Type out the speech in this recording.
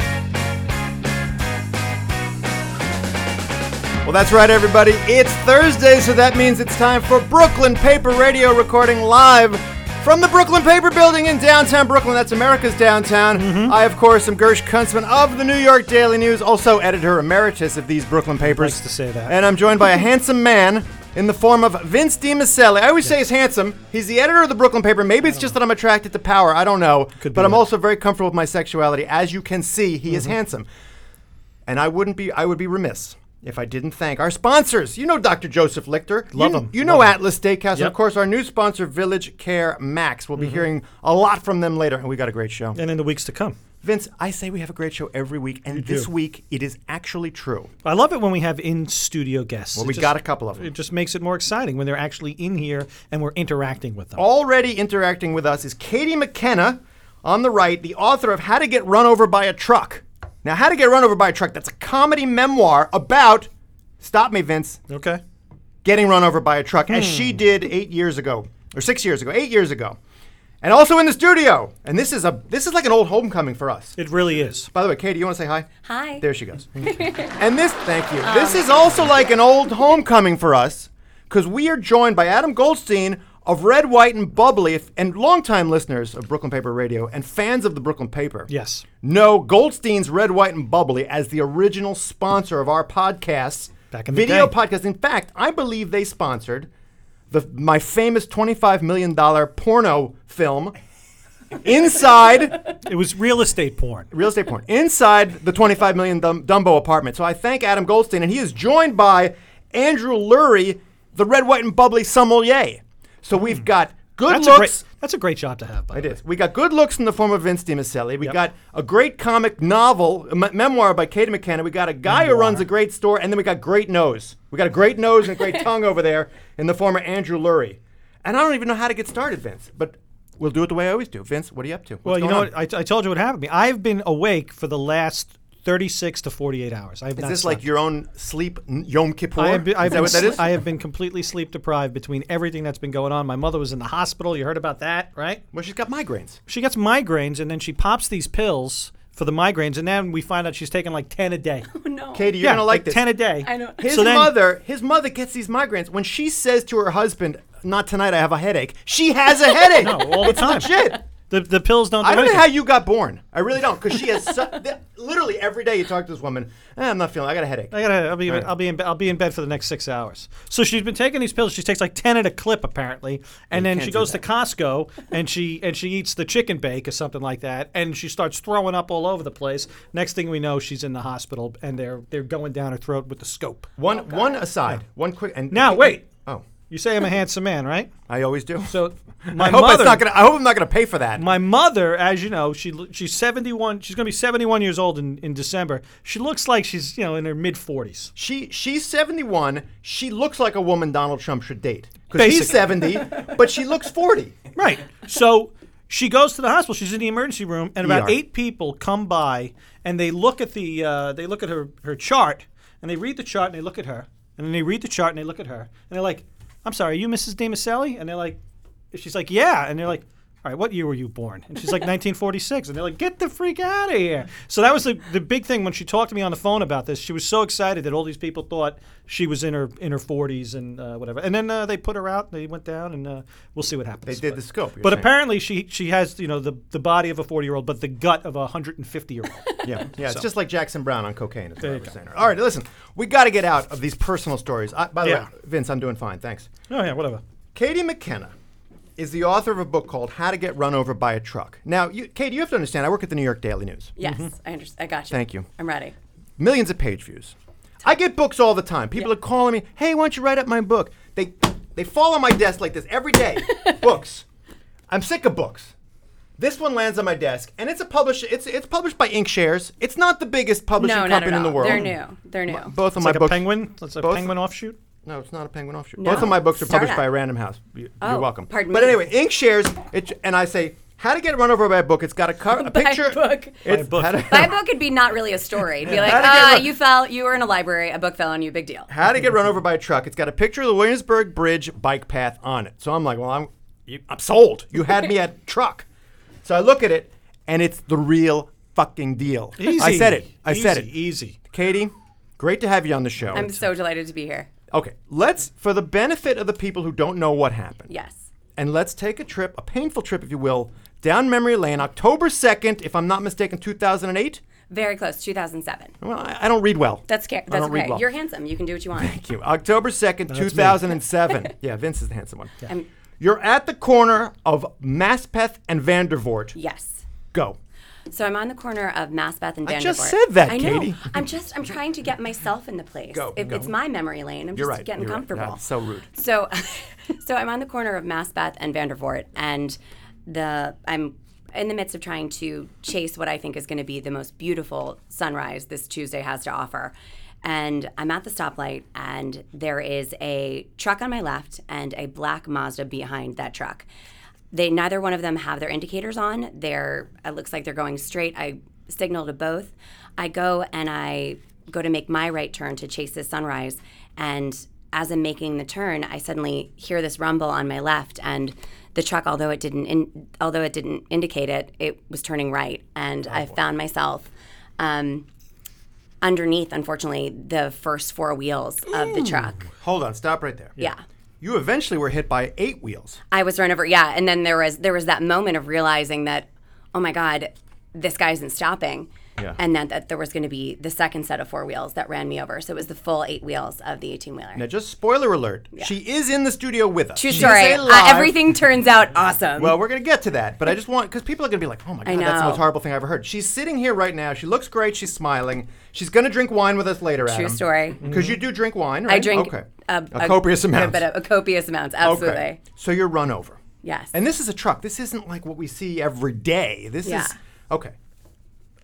Well, that's right, everybody. It's Thursday, so that means it's time for Brooklyn Paper Radio recording live from the Brooklyn Paper Building in downtown Brooklyn. That's America's downtown. Mm-hmm. I, of course, am Gersh Kuntzman of the New York Daily News, also editor emeritus of these Brooklyn papers. Likes to say that. And I'm joined by a handsome man in the form of Vince DiMaselli. I always say he's handsome. He's the editor of the Brooklyn Paper. Maybe it's just that I'm attracted to power. I don't know. Could be but I'm that. Mm-hmm. also very comfortable with my sexuality. As you can see, he is handsome. And I wouldn't be I would be remiss if I didn't thank our sponsors. You know Dr. Joseph Lichter. Love you, him. You know Love him. Atlas Steakhouse Yep. and Mm-hmm. of course our new sponsor Village Care Max. We'll be hearing a lot from them later and we got a great show. And in the weeks to come. Vince, I say we have a great show every week and do. this week it is actually true. I love it when we have in studio guests. Well, It we just- got a couple of them. It just makes it more exciting when they're actually in here and we're interacting with them. already interacting with us is Katie McKenna on the right, the author of How to Get Run Over by a Truck. Now, How to Get Run Over by a Truck, that's a comedy memoir about, stop me, Vince, Okay. getting run over by a truck, as she did eight years ago, or six years ago, eight years ago. And also in the studio. And this is a this is like an old homecoming for us. It really is. By the way, Katie, you want to say hi? Hi. There she goes. and this, thank you. This is also like an old homecoming for us because we are joined by Adam Goldstein of Red, White, and Bubbly if, and longtime listeners of Brooklyn Paper Radio and fans of the Brooklyn Paper. Yes. Know Goldstein's Red, White, and Bubbly as the original sponsor of our podcasts. Back in the video day. podcast. In fact, I believe they sponsored the my famous $25 million porno film, Inside It was real estate porn. real estate porn inside the 25 million Dum- Dumbo apartment. So I thank Adam Goldstein, and he is joined by Andrew Lurie, the red, white, and bubbly sommelier. So we've got good Hmm. That's a, looks. great, that's a great job to have, by It the way. is. We got good looks in the form of Vince DiMaselli. We Yep. got a great comic novel, a me- memoir by Katie McKenna. We got a guy who runs a great store, and then we got great nose. We got a great nose and a great tongue over there in the form of Andrew Lurie. And I don't even know how to get started, Vince, but we'll do it the way I always do. Vince, what are you up to? What's Well, you going know on? what? I, I told you what happened to me. I've been awake for the last 36 to 48 hours. I have Is not this slept. like your own sleep n- Yom Kippur? I have been, is I've that been what that sle- is? I have been completely sleep deprived between everything that's been going on. My mother was in the hospital. You heard about that, right? well, she's got migraines. She gets migraines and then she pops these pills for the migraines, and then we find out she's taking like 10 a day. no. Katie, you're yeah, gonna like, this. ten a day. I know. His so then, mother, his mother gets these migraines when she says to her husband, "Not tonight, I have a headache." She has a headache. no, all the time. Shit. The, the pills don't. Do I don't know anything. how you got born. I really don't, because she has su- th- literally every day you talk to this woman. "Eh, I'm not feeling. I got a headache. I gotta. I'll be. I'll be in. be- I'll be in bed for the next six hours. So she's been taking these pills. She takes like ten at a clip, apparently, and then can't she do goes to that. Costco and she and she eats the chicken bake or something like that, and she starts throwing up all over the place. Next thing we know, she's in the hospital, and they're they're going down her throat with the scope. One, one aside. One quick. And Now wait, Oh, you say I'm a handsome man, right? I always do. So my I hope mother. it's not gonna. I hope I'm not gonna pay for that. my mother, as you know, she lo- she's 71. She's going to be 71 years old in, in December. She looks like she's you know in her mid 40s. She she's 71. She looks like a woman Donald Trump should date. Because he's Basically. 70, but she looks 40. Right. So she goes to the hospital. She's in the emergency room, and about ER. eight people come by, and they look at the uh, they look at her her chart, and they read the chart, and they look at her, and then they read the chart, and they look at her, and they're like, "I'm sorry, are you Mrs. Damaselli?" And they're like, "She's like, yeah," and they're like. All right, what year were you born? And she's like 1946, and they're like, "Get the freak out of here!" So that was the, the big thing when she talked to me on the phone about this. She was so excited that all these people thought she was in her in her 40s and uh, whatever. And then uh, they put her out. They went down, and uh, we'll see what happens. They did But- the scope. you're but saying. apparently she she has you know the, the body of a 40 year old but the gut of a 150 year old. Yeah, yeah, it's So- just like Jackson Brown on cocaine. Is what I you was go. saying. All right, listen, we got to get out of these personal stories. I, by the Yeah. way, Vince, I'm doing fine, thanks. oh yeah, whatever. Katie McKenna is the author of a book called "How to Get Run Over by a Truck." Now, you, Katie, you have to understand. I work at the New York Daily News. Yes, I understand. I got you. Mm-hmm. Thank you. I'm ready. millions of page views. I get books all the time. People Yeah. are calling me, "Hey, why don't you write up my book?" They they fall on my desk like this every day. books. I'm sick of books. This one lands on my desk, and it's a publish. It's it's published by Inkshares. It's not the biggest publishing No, not company at all. in the world. They're new. They're new. Both of It's my like books. a penguin. It's a both- penguin offshoot. No, it's not a Penguin offshoot. No. Both of my books are Start published up. by Random House. You, Oh, are welcome. pardon but me. anyway, Inkshares. It, and I say, how to get run over by a book. It's got a, co- a By a picture. book. By a It's book. How to, My book would be not really a story. It'd be like, How'd it get ah, ru- you fell, you were in a library, a book fell on you, big deal. How to get run over by a truck. It's got a picture of the Williamsburg Bridge bike path on it. So I'm like, well, I'm you, I'm sold. You had me at truck. So I look at it, and it's the real fucking deal. Easy. I said it. I said Easy, it. Easy. Katie, great to have you on the show. I'm so delighted to be here. okay, let's, for the benefit of the people who don't know what happened, Yes. and let's take a trip, a painful trip, if you will, down memory lane, October 2nd, if I'm not mistaken, 2008. Very close, 2007. Well, I, I don't read well. That's, ca- I that's don't read okay. well. You're handsome. You can do what you want. Thank you. October 2nd, 2007. yeah, Vince is the handsome one. I'm- You're at the corner of Maspeth and Vandervoort. Yes. Go. So I'm on the corner of Massbeth and Vanderbilt. I just said that, I know. Katie. I'm just I'm trying to get myself in the place. Go, It- go. It's my memory lane. I'm You're just right, getting you're right. comfortable. That's so rude. So so I'm on the corner of Massbeth and Vandervoort and the I'm in the midst of trying to chase what I think is going to be the most beautiful sunrise this Tuesday has to offer. And I'm at the stoplight, and there is a truck on my left and a black Mazda behind that truck they neither one of them have their indicators on. They're it looks like they're going straight. I signal to both. I go and I go to make my right turn to chase this sunrise and as I'm making the turn, I suddenly hear this rumble on my left and the truck although it didn't in, although it didn't indicate it, it was turning right and I found myself um, underneath unfortunately the first four wheels of the truck. Hold on, stop right there. yeah. You eventually were hit by eight wheels. I was run over. Yeah, and then there was there was that moment of realizing that, oh my God, this guy isn't stopping. Yeah. And then that there was going to be the second set of four wheels that ran me over. So it was the full eight wheels of the eighteen wheeler. Now, just spoiler alert, she is in the studio with us. True She's story. Uh, alive. everything turns out awesome. Well, we're going to get to that, but I just want, because people are going to be like, oh my God, that's the know. most horrible thing I ever heard. She's sitting here right now. She looks great. She's smiling. She's going to drink wine with us later, Adam. True story. Because you do drink wine, right? I drink okay. a, a, copious amount. But a, a copious amount, absolutely. Okay. So you're run over. Yes. And this is a truck. This isn't like what we see every day. This Yeah. is okay.